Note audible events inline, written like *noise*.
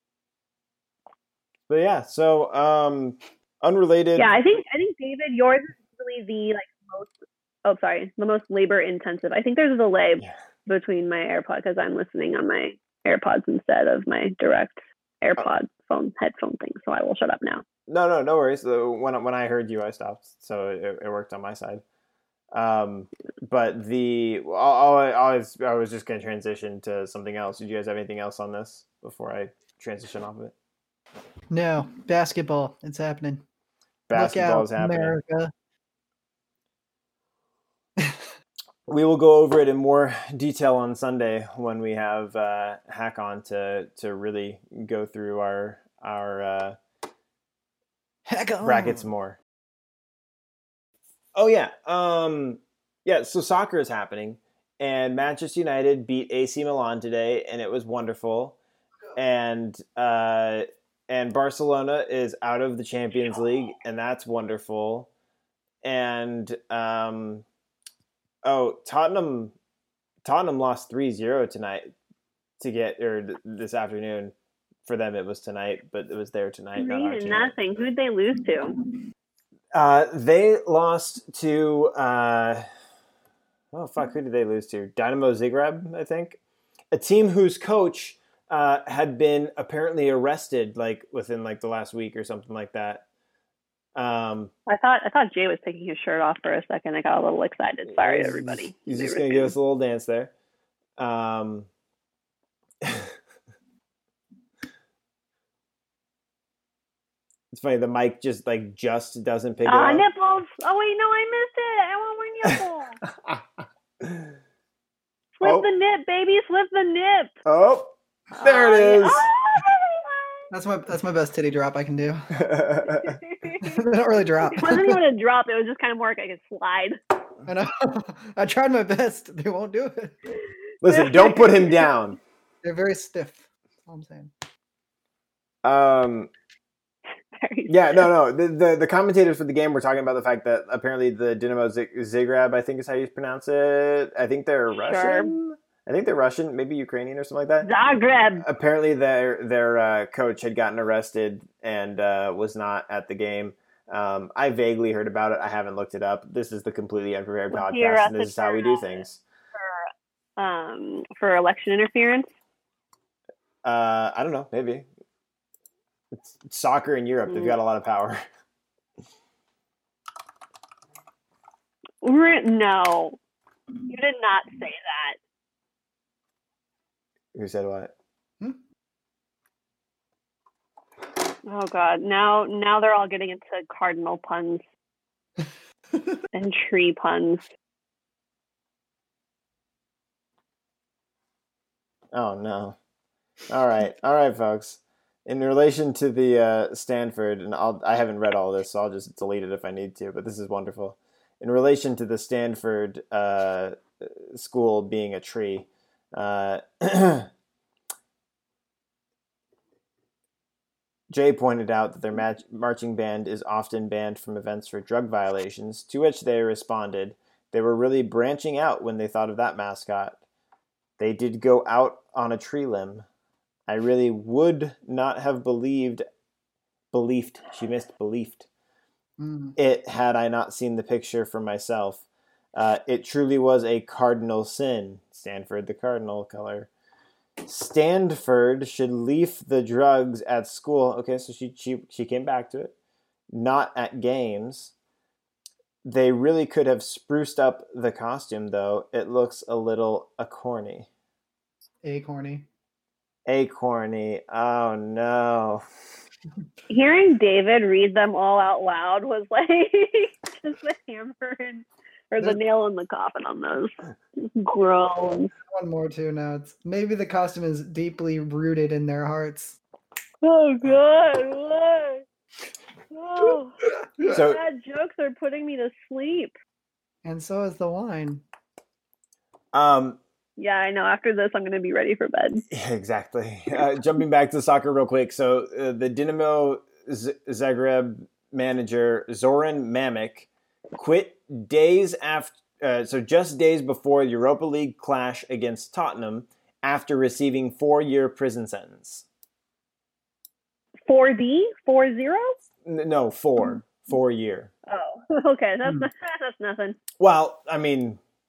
But yeah, so um, unrelated. yeah, I think I think David, yours is really the like most. Oh, sorry, the most labor intensive. I think there's a delay Yeah. between my AirPod because I'm listening on my AirPods instead of my direct Oh. AirPod phone headphone thing. So I will shut up now. No, no, no worries. Uh, When when I heard you, I stopped, so it, it worked on my side. Um, but the all, all I, all I was I was just gonna transition to something else. Did you guys have anything else on this before I transition off of it? No, basketball. It's happening. Look Basketball out, is happening. America. We will go over it in more detail on Sunday when we have uh, Hack on to to really go through our our. Uh, Heck on. brackets more. Oh yeah, um, yeah. So soccer is happening, and Manchester United beat AC Milan today, and it was wonderful. And uh, and Barcelona is out of the Champions League, and that's wonderful. and um, oh, Tottenham, Tottenham lost 3-0 tonight to get or th- this afternoon. For them, it was tonight, but it was there tonight. Not our They did team. nothing. Who'd they lose to? Uh, they lost to uh, oh fuck, who did they lose to? Dynamo Zagreb, I think, a team whose coach uh, had been apparently arrested like within like the last week or something like that. Um, I thought I thought Jay was taking his shirt off for a second. I got a little excited. Sorry, he's- everybody. He's They just were gonna saying- give us a little dance there. Um, *laughs* it's funny the mic just like just doesn't pick it Ah, up. nipples! Oh wait, no, I missed it. I *laughs* want more nipples. Flip Oh. the nip, baby. Flip the nip. *laughs* oh. There it *laughs* Oh, yeah. is. That's my that's my best titty drop I can do. *laughs* *laughs* Oh, they don't really drop. it wasn't even a drop. It was just kind of more like a slide. *laughs* I know. *laughs* I tried my best. They won't do it. Listen, don't put *laughs* him down. They're very stiff. That's all I'm saying. Um, Very yeah, no, no. The, the the commentators for the game were talking about the fact that apparently the Dynamo Zag- Zagreb, I think is how you pronounce it. I think they're Russian. I think they're Russian, maybe Ukrainian or something like that. Zagreb. Apparently, their their uh, coach had gotten arrested and uh, was not at the game. Um, I vaguely heard about it. I haven't looked it up. This is the completely unprepared Well, podcast, here, and us this is how we do about it. things. Um, for election interference. Uh, I don't know. Maybe it's soccer in Europe. They've Mm. got a lot of power. *laughs* Re- No, you did not say that. Who said what? Oh God! Now, now they're all getting into cardinal *laughs* puns and tree puns. Oh no! All right, all right, folks. In relation to the uh, Stanford, and I'll, I haven't read all this, so I'll just delete it if I need to. But this is wonderful. In relation to the Stanford uh, school being a tree, uh, Jay pointed out that their match, marching band is often banned from events for drug violations. To which they responded, "They were really branching out when they thought of that mascot." They did go out on a tree limb. I really would not have believed believed she missed believed Mm. it had I not seen the picture for myself. Uh, it truly was a cardinal sin. Stanford, the cardinal color. Stanford should leaf the drugs at school. Okay, so she she she came back to it, not at games. They really could have spruced up the costume though. It looks a little a corny. A corny. Acorny. Oh no. Hearing David read them all out loud was like *laughs* just the hammer and, or the There's- nail in the coffin on those groans. One more too. Now it's maybe the costume is deeply rooted in their hearts. Oh God! What? Oh, So bad jokes are putting me to sleep. And so is the wine. um *laughs* Yeah, I know. After this, I'm gonna be ready for bed. yeah, exactly. Uh, jumping back to soccer real quick. So uh, the Dinamo Z- Zagreb manager Zoran Mamic quit days after uh, so just days before Europa League clash against Tottenham after receiving 4-year prison sentence. Four D, four zero. N- no, 4. 4 year. Oh, *laughs* okay. That's Hmm. that's nothing. Well, I mean